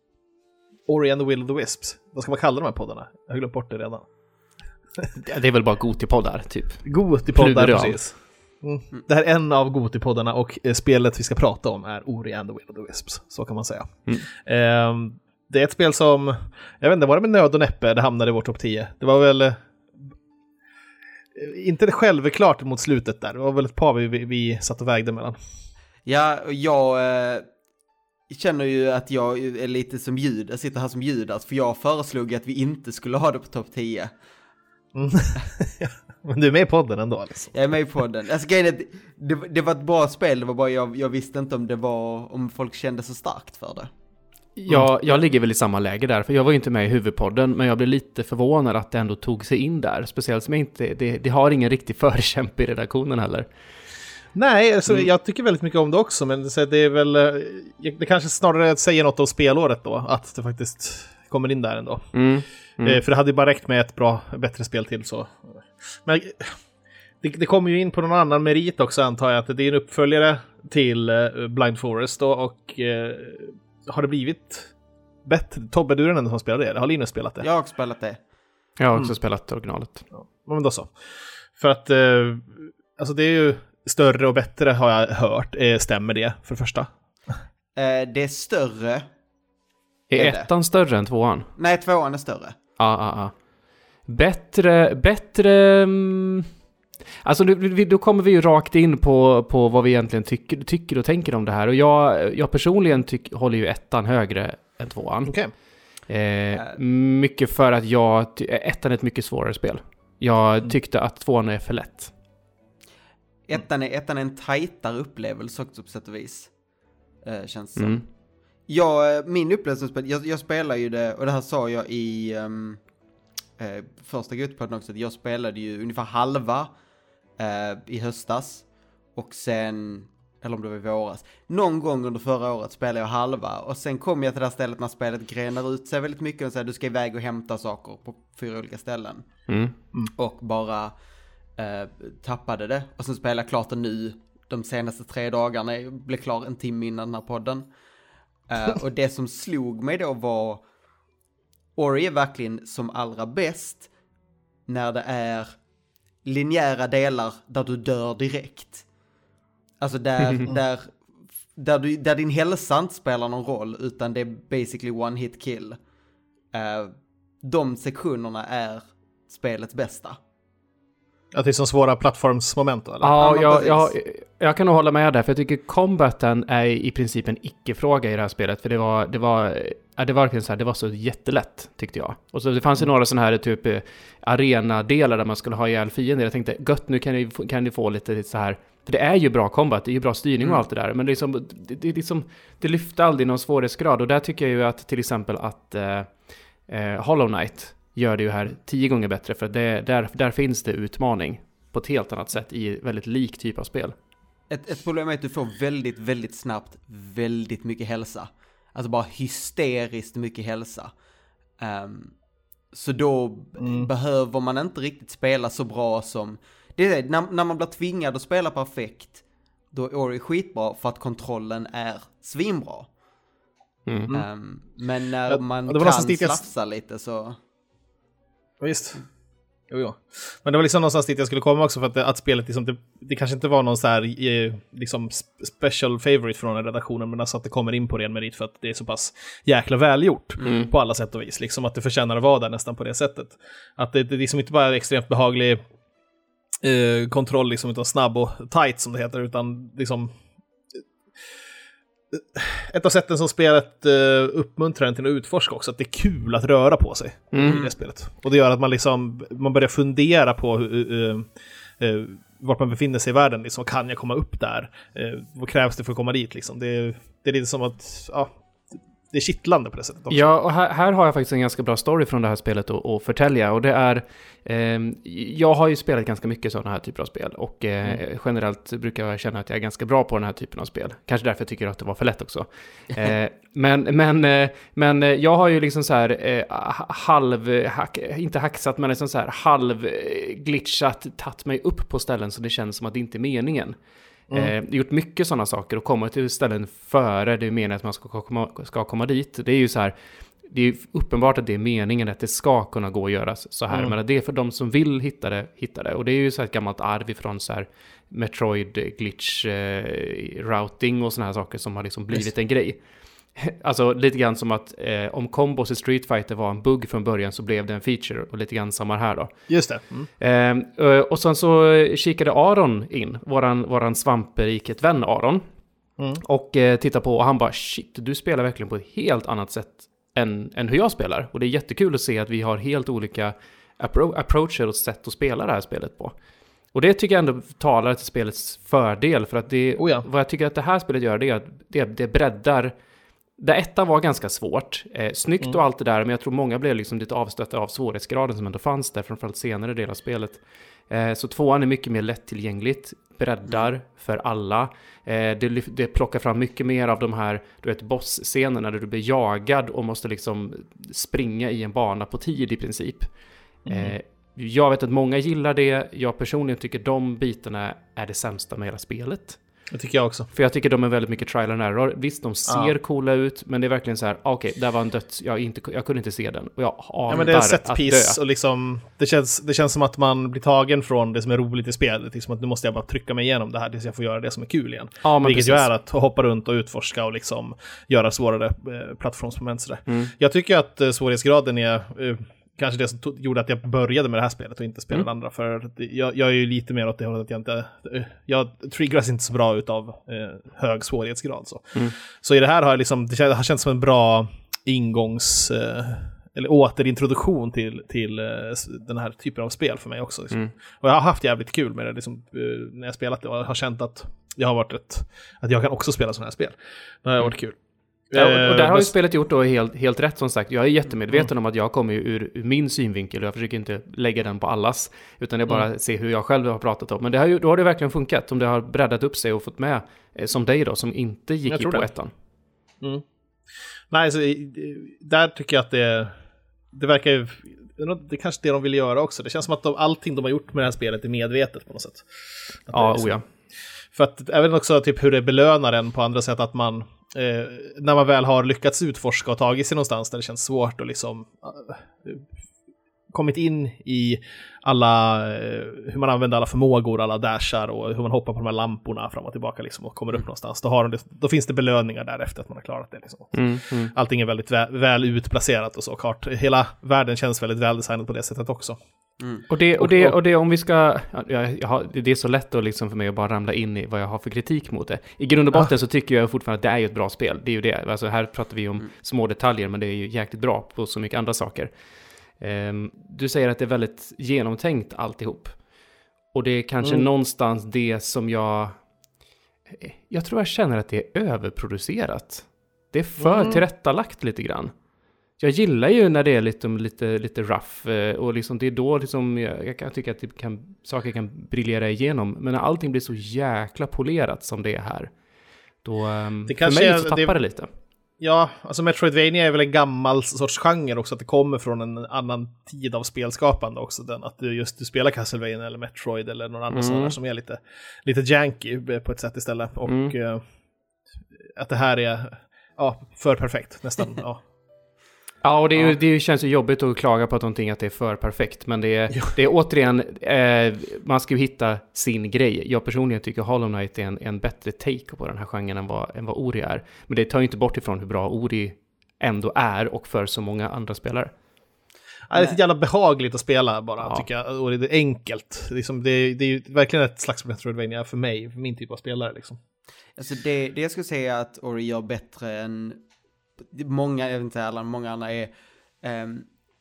Ori and the Will of the Wisps. Vad ska man kalla de här poddarna? Jag har glömt bort det redan. Det är väl bara Gotipoddar, typ. Gotipoddar, Plural. precis. Mm. Det här är en av Gotipoddarna och eh, spelet vi ska prata om är Ori and the Will of the Wisps. Så kan man säga. Mm. Ehm, det är ett spel som, jag vet inte, var det med nöd och näppe det hamnade i vår topp 10? Det var väl... eh, Inte självklart mot slutet där, det var väl ett par vi, vi, vi satt och vägde mellan. Ja, jag eh, känner ju att jag är lite som ljud, jag sitter här som Judas, för jag föreslog att vi inte skulle ha det på topp 10. Mm. Men du är med i podden ändå liksom. Jag är med på den. Alltså grejen det, det var ett bra spel, det var bara jag, jag visste inte om det var, om folk kände så starkt för det. Jag, jag ligger väl i samma läge där, för jag var ju inte med i huvudpodden, men jag blev lite förvånad att det ändå tog sig in där. Speciellt som jag inte, det, det har ingen riktig förkämpe i redaktionen heller. Nej, alltså, jag tycker väldigt mycket om det också, men det är väl... eh, Det kanske snarare säger något om spelåret då, att det faktiskt kommer in där ändå. Mm. Eh, För det hade ju bara räckt med ett bra, bättre spel till så. Men det, det kommer ju in på någon annan merit också antar jag, att det är en uppföljare till eh, Blind Forest då, och har det blivit bättre? Tobbe, du är den enda som spelar det, eller har Linus spelat det? Jag har också spelat det. Jag har också spelat originalet. Ja, men då så. För att, eh, alltså det är ju större och bättre har jag hört. Eh, stämmer det, för det första? Eh, det är större, Är Är det? ettan större än tvåan? nej tvåan är större. Ja, ja, ja. Bättre, bättre... mm, Alltså, då kommer vi ju rakt in på, på vad vi egentligen tycker, tycker och tänker om det här. Och jag, jag personligen tyck, håller ju ettan högre än tvåan. Okej. Eh, mycket för att jag... ty- Ettan är ett mycket svårare spel. Jag tyckte att tvåan är för lätt. Ettan är, ettan är en tajtare upplevelse också på sätt och vis. Eh, känns det som. Mm. Ja, eh, min upplevelse, jag, jag spelar ju det, och det här sa jag i um, eh, första Gutpodden också, att jag spelade ju ungefär halva eh, i höstas. Och sen, eller om det var i våras, någon gång under förra året spelade jag halva. Och sen kom jag till det här stället när spelet grenar ut sig väldigt mycket och säger du ska iväg och hämta saker på fyra olika ställen. Mm. Och bara eh, tappade det. Och sen spelade jag klart det nu de senaste tre dagarna. Jag blev klar en timme innan den här podden. Eh, och det som slog mig då var Ori är verkligen som allra bäst när det är linjära delar där du dör direkt. Alltså där, där, där, du, där din hälsa inte spelar någon roll utan det är basically one hit kill. Eh, de sektionerna är spelets bästa. Att det är som svåra plattformsmoment eller? Ja, Ja, jag, jag, jag kan nog hålla med där, för jag tycker combaten är i princip en icke-fråga i det här spelet. För det var, det var, ja, det var verkligen så här, det var så jättelätt, tyckte jag. Och så det fanns ju några sådana här typ eh, arena-delar där man skulle ha ihjäl fiender. Jag tänkte, gött, nu kan ni, kan ni få lite så här, för det är ju bra combat, det är ju bra styrning och allt det där, men det, är som, det, det, är liksom, det lyfte aldrig någon svårighetsgrad. Och där tycker jag ju att till exempel att eh, eh, Hollow Knight gör det ju här tio gånger bättre, för det, där, där finns det utmaning på ett helt annat sätt i väldigt lik typ av spel. Ett, ett problem är att du får väldigt, väldigt snabbt väldigt mycket hälsa. Alltså bara hysteriskt mycket hälsa. Ehm, så då behöver man inte riktigt spela så bra som... Det är det, när, när man blir tvingad att spela perfekt, då är Ori skitbra för att kontrollen är svinbra. Mm. Ehm, men när Ja, man kan slafsa lite så... Visst. Jo, jo. Men det var liksom någonstans dit jag skulle komma också för att, att spelet liksom, det, det kanske inte var någon så här eh, liksom sp- special favorite från redaktionen, men alltså att det kommer in på ren merit för att det är så pass jäkla välgjort på alla sätt och vis. Liksom att det förtjänar att vara där nästan på det sättet. Att det, det är liksom inte bara är extremt behaglig eh, kontroll, liksom, utan snabb och tight som det heter, utan liksom ett av sätten som spelet uh, uppmuntrar en till att utforska också, att det är kul att röra på sig i det spelet. Och det gör att man liksom, man börjar fundera på hur, uh, uh, vart man befinner sig i världen. Liksom, kan jag komma upp där? Vad krävs det för att komma dit? Liksom? Det, det är lite som att, ja, det är kittlande på det sättet också. Ja, och här, här har jag faktiskt en ganska bra story från det här spelet att, att förtälja. Och det är... ehm, jag har ju spelat ganska mycket sådana här typer av spel. Och eh, generellt brukar jag känna att jag är ganska bra på den här typen av spel. Kanske därför jag tycker att det var för lätt också. Eh, men, men, eh, men eh, jag har ju liksom så här eh, ha- halv... Hack, inte hacksat, men liksom så här halv eh, glitchat, tagit mig upp på ställen så det känns som att det inte är meningen. Mm. Eh, gjort mycket sådana saker och kommit till ställen före det är meningen att man ska komma, ska komma dit. Det är ju så här, det är uppenbart att det är meningen att det ska kunna gå att göra så här. Mm. Men det är för de som vill hitta det, hitta det. Och det är ju så här ett gammalt arv ifrån så här Metroid glitch eh, routing och sådana här saker som har liksom blivit Just. en grej. Alltså lite grann som att eh, om kombos i Street Fighter var en bugg från början så blev det en feature och lite grann samma här då. Just det. Mm. Eh, och sen så kikade Aron in, våran, våran svamperiket vän Aron. Mm. Och eh, tittade på och han bara shit, du spelar verkligen på ett helt annat sätt än, än hur jag spelar. Och det är jättekul att se att vi har helt olika appro approacher och sätt att spela det här spelet på. Och det tycker jag ändå talar till spelets fördel. För att det, oh ja. vad jag tycker att det här spelet gör det är att det, det breddar det etta var ganska svårt. Eh, snyggt mm. och allt det där, men jag tror många blev liksom lite avstötta av svårighetsgraden som ändå fanns där, framförallt senare del av spelet. Eh, så tvåan är mycket mer lättillgängligt, breddar mm. för alla. Eh, det, det plockar fram mycket mer av de här, du vet, boss-scenerna där du blir jagad och måste liksom springa i en bana på tid i princip. Mm. Eh, jag vet att många gillar det, jag personligen tycker de bitarna är det sämsta med hela spelet. Det tycker jag också. För jag tycker de är väldigt mycket trial and error. Visst, de ser ja. coola ut, men det är verkligen så här, okej, okay, där var en döds, jag, inte, jag kunde inte se den. Och jag ja, men det är set piece och liksom, det känns, det känns som att man blir tagen från det som är roligt i spelet. Liksom att nu måste jag bara trycka mig igenom det här tills jag får göra det som är kul igen. Ja, Vilket precis. ju är att hoppa runt och utforska och liksom göra svårare eh, plattformsmoment. Mm. Jag tycker att eh, svårighetsgraden är eh, kanske det som gjorde att jag började med det här spelet och inte spelade mm. andra. För jag, jag, är ju lite mer åt det hållet att jag inte... Jag triggas inte så bra utav eh, hög svårighetsgrad. Så. Mm. så i det här har jag liksom, det har känts som en bra ingångs... Eh, eller återintroduktion till, till eh, den här typen av spel för mig också. Liksom. Mm. Och jag har haft jävligt kul med det liksom, eh, när jag spelat det och har känt att jag har varit ett, att jag kan också spela sådana här spel. Det har varit kul. Ja, och, och där har ju spelet gjort då helt, helt rätt som sagt. Jag är jättemedveten mm. om att jag kommer ur, ur, min synvinkel och jag försöker inte lägga den på allas. Utan det är bara mm. se hur jag själv har pratat om. Men det har ju, då har det verkligen funkat. Om det har breddat upp sig och fått med, eh, som dig då, som inte gick i på det. ettan. Mm. Nej, så där tycker jag att det, det verkar ju... Det är kanske det de vill göra också. Det känns som att de, allting de har gjort med det här spelet är medvetet på något sätt. Att ja, liksom, oh ja. För att även också typ hur det belönar en på andra sätt, att man eh, när man väl har lyckats utforska och tagit sig någonstans där det känns svårt och liksom uh, kommit in i alla, uh, hur man använder alla förmågor, alla dashar och hur man hoppar på de här lamporna fram och tillbaka liksom och kommer upp mm. någonstans. Då, har de, då finns det belöningar därefter att man har klarat det. Liksom. Mm, mm. Allting är väldigt väl, väl utplacerat och så. Kart. Hela världen känns väldigt väldesignad på det sättet också. Mm. Och, det, och, det, och det om vi ska, ja, jag har, det är så lätt då liksom för mig att bara ramla in i vad jag har för kritik mot det. I grund och botten ah. så tycker jag fortfarande att det är ju ett bra spel. Det är ju det. Alltså här pratar vi om mm. små detaljer, men det är ju jäkligt bra på så mycket andra saker. Um, du säger att det är väldigt genomtänkt alltihop. Och det är kanske mm. någonstans det som jag... Jag tror jag känner att det är överproducerat. Det är för mm. tillrättalagt lite grann jag gillar ju när det är lite, lite, lite rough eh, och liksom det är då liksom jag, jag kan tycka att det kan, saker kan briljera igenom. Men när allting blir så jäkla polerat som det är här, då ehm, det för mig så tappar det, det lite. Ja, alltså Metroidvania är väl en gammal sorts genre också, att det kommer från en annan tid av spelskapande också. Den, att du just du spelar Castlevania eller Metroid eller någon annan mm. sån som är lite, lite janky på ett sätt istället. Och mm. uh, att det här är ja, för perfekt nästan. ja. Ja, och det, är, ja. det känns ju jobbigt att klaga på att någonting att det är för perfekt. Men det är, ja. det är återigen, eh, man ska ju hitta sin grej. Jag personligen tycker Hollow Knight är en, en bättre take på den här genren än vad, än vad Ori är. Men det tar ju inte bort ifrån hur bra Ori ändå är och för så många andra spelare. Ja, det är så jävla behagligt att spela bara, ja. tycker jag. Och det är enkelt. Liksom, det, det är ju verkligen ett slags Metroidvania för mig, för min typ av spelare. Liksom. Alltså det, det jag skulle säga att Ori gör bättre än många, jag vet inte alla, många andra är, um,